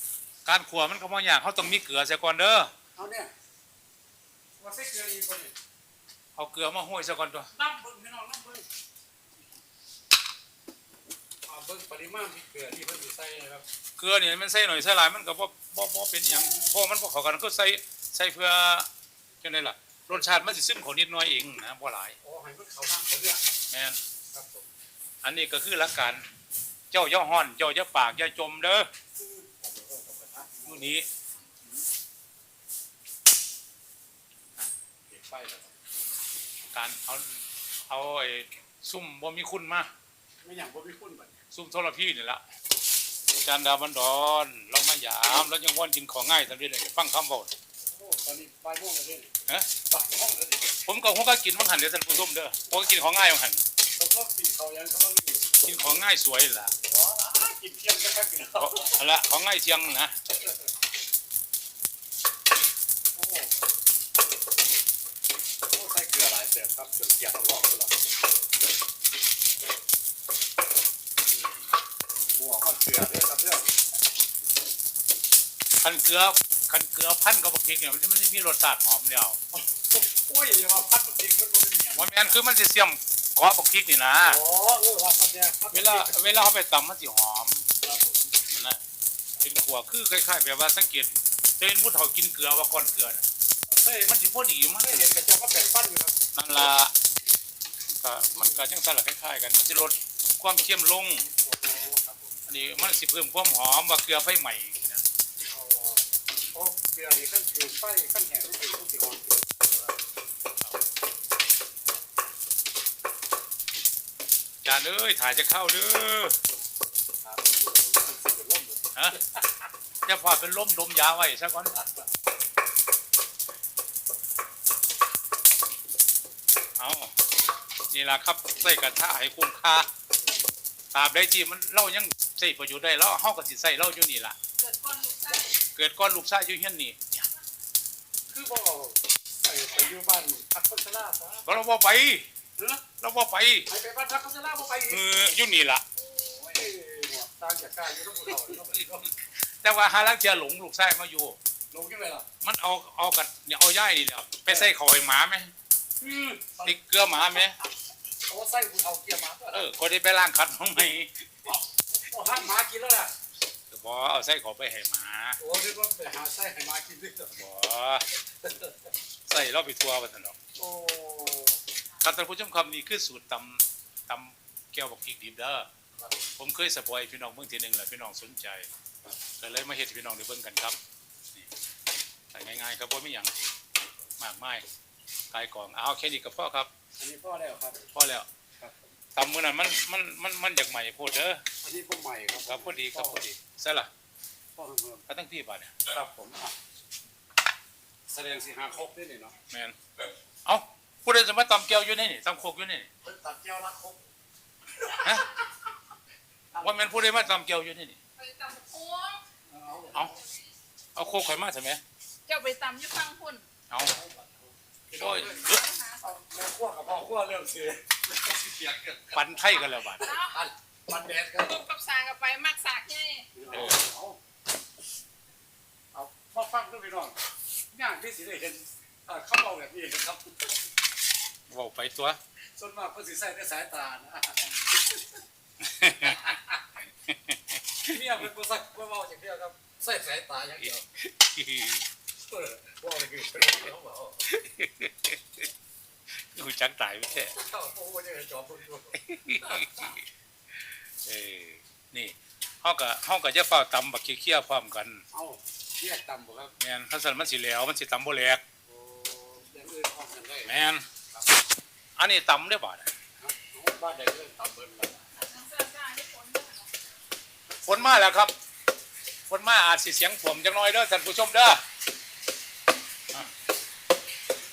การขัวมันก็บ่ยากเฮาต้องมีเกลือซะก่อนเด้อเอาเนี่ยว่าใส่เกลืออีกบ่นี่เอาเกลือมาห้อยซะก่อนตัวน้ำเบิ่งพี่น้องน้ำเบิ่งเอาเบิ่งปริมาณพริกเกลือที่เพิ่นสิใส่นะครับ เกลือนี่มันใส่หน่อยใส่หลายมันก็บ่บ่บ่เป็นหยังเพราะมันบ่เข้ากันก็ใส่ใส่เพื่อจังได๋ล่ะ รสชาติมันสิซึมเข้านิดหน่อยเองนะบ่หลายโอ้ให้มันเข้าน้ำเขาเนี่ยแม่นครับผมอันนี้ก็คือหลักการเจ้าอย่าฮ้อนเจ้าอย่าปากอย่าจมเด้อมื้อนี้เก็บไฟแล้วครับการเอาเอาไอ้ซุ่มบ่มีคุณมาไม่อย่างบ่มีคุณบัดนี้ซุ่มโทรพี่นี่ล่ะอาจารย์ดาบันดอนเรามายามแล้วยังว่อนกินของง่ายซั่นเด้เลยฟังคำเว้าโอ้ ตอนนี้บ่ายโมงแล้วเด้นี่ฮะบ่ายโมงแล้วเด้ผมก็ผมก็กินมังหันเด้อท่านผู้ชมเด้อผมก็กินของง่ายมังหันเขาก็กินข้าวยังเขาต้องอยู่กินของง่ายสวยล่ะว้ากินเที่ยงก็แค่กินเอาเอาละของง่ายเชียงนะโอ้โอ้ใส่เกลือหลายเสียบครับจนเกลียดรอบตัวละหัวข้าวเกลือด้วยครับเรื่องคันเกลือ คันเกลือพันกับบักพริกเนี่ยมันจะมันจะมีรสชาติหอมเดียวโอ้ยอย่ามาพัดแบบนี้ขึ้นมาเป็นอย่างว่าแม่นคือมันสิเสียมเกาะบักพริกนี่นะโอ้เออว่าพัดเนี่ยพัดเวลาเวลาเขาไปตำมันสิหอมครับผมนะเป็นขัวคือคล้ายๆแบบว่าสังเกตจะเห็นผู้เฒ่ากินเกลือว่าก้อนเกลือน่ะเคยมันสิพอดีมั้งเคยเห็นกระเจ้าก็แบ่งปั้นอยู่ครับนั่นล่ะก็มันก็จังซั่นล่ะคล้ายๆกันมันสิลดความเค็มลง โอ้โหครับผมอันนี้มันสิเพิ่มความหอมว่าเกลือไฟใหม่นะโอ้โอ้ เกลือนี่ขั้นคือไฟขั้นแห้งต้องเป็นต้องสีหอมเกลือจานเอ้ยถ่ายจะเข้าเด้อครับมันสิเป็นร่มเลยฮะจะพาเป็นล้มดมยาไว้ซะก่อนเอานี่ล่ะครับใส่กระทะให้คุ้มค่าตราบใดที่มันเรายังใช้ประโยชน์ได้แล้วเฮาก็สิใส่เราอยู่นี่ล่ะ เกิดก้อนลูกไส้เกิดก้อนลูกชายอยู่เฮียนนี่คือบ่ไปไปอยู่บ้านพักคนชราซะก็เราบ่ไปเนาะเราบ่ไปไปไปบ้านพักคนชราบ่ไปอีกเอออยู่นี่ล่ะโอ้ยหมวกตางจากกายอยู่ต้องผู้เฒ่าเนาะแต่ว่าหาลังเทียหลงลูกชายมาอยู่ลงยังไงล่ะมันเอาเอากันเนี่ยเอาย่ายนี่แหละไปใส่เขาให้หมาไหมอืมติ๊กเกลือหมาไหมเอาใส่ผู้เฒ่าเกียร์หมาก็เอได้อคนได้ไปล้างคันของไหมเอาห้ามหมากินแล้วล่ะ บอเอาใส่เขาไปให้หมาโอ้นึกว่าไปหาใส่ให้หมากินด้วยบอใส่เราไปทัวร์ไปถนนโอ้ครับท่านผู้ชมคำนี้คือสูตรตำตำแก้วบักพริกดิบเด้อผมเคยสปอยพี่น้องเมื่อทีหนึ่งแหละพี่น้องสนใจก็เลยมาเห็ดให้พี่น้องได้เบิ่งกันครับนี่ใส่ง่ายๆครับว่าไม่หยังมากมายกายกล่องเอาแค่นี้ก็พอครับ อันนี้พ่อแล้วครับพอแล้วครับ ตำมื้อนั้นมันมันมันมันจากใหม่โพดเด้ออันนี้ผมใหม่ครับครับพอดีครับพอดีใช่ล่ะพ่อเพิ่มก็ตั้งที่ป่ะเนี่ยครับผมอะแสดงสิหาครบด้วยนี่เนาะแมนเอ้าผู้ใดจะมาตำแก้วอยู่นี่นี่ตำโคกอยู่นี่นี่เพิ่นตัดแก้วละครบฮะว่าแมนผู้ใดมาตำแก้วอยู่นี่นี่ไปตำโค้งเอาเอาเอาโคกข่อยมาใช่ไหมเจ้าไปตำอยี่ฟังพุ่นเอา โอ้โอ้ยยเอาแม่ขั้วกับพ่อขั้วเรื่องเสียเสียงกันปันไทยกันแล้วบัดเนาะปันปันแดดกันลูกกับสางกับไปมักสากไงเอาเอาเอาพ่อฟังด้วยพี่น้องงานที่สิได้เห็นเอ่อเขาเอาแบบนี้ครับเว้าไปตัวส่วนมากเพิ่นสิใส่แต่สายตานะเนี่ยเพิ่นบ่สักบ่เว้าจังเดียวครับใส่สายตาอย่างเดียวเออเว้าเลยคือเพิ่นเขาบอกหู จังตายไม่ใช่เออนี่ห้องก็ห้องก็จะเฝ้าตำบักเคี้ยวพร้อมกันเอ้าเคี้ยวตำบ่ครับแม่นคันซั่นมันสิแล้วมันสีตำบ่แหลกแมนอันนี้ตำได้บ่ได้ฝนมาแล้วครับฝนมาอาจสิเสียงผมจังน้อยเด้อท่านผู้ชมเด้อ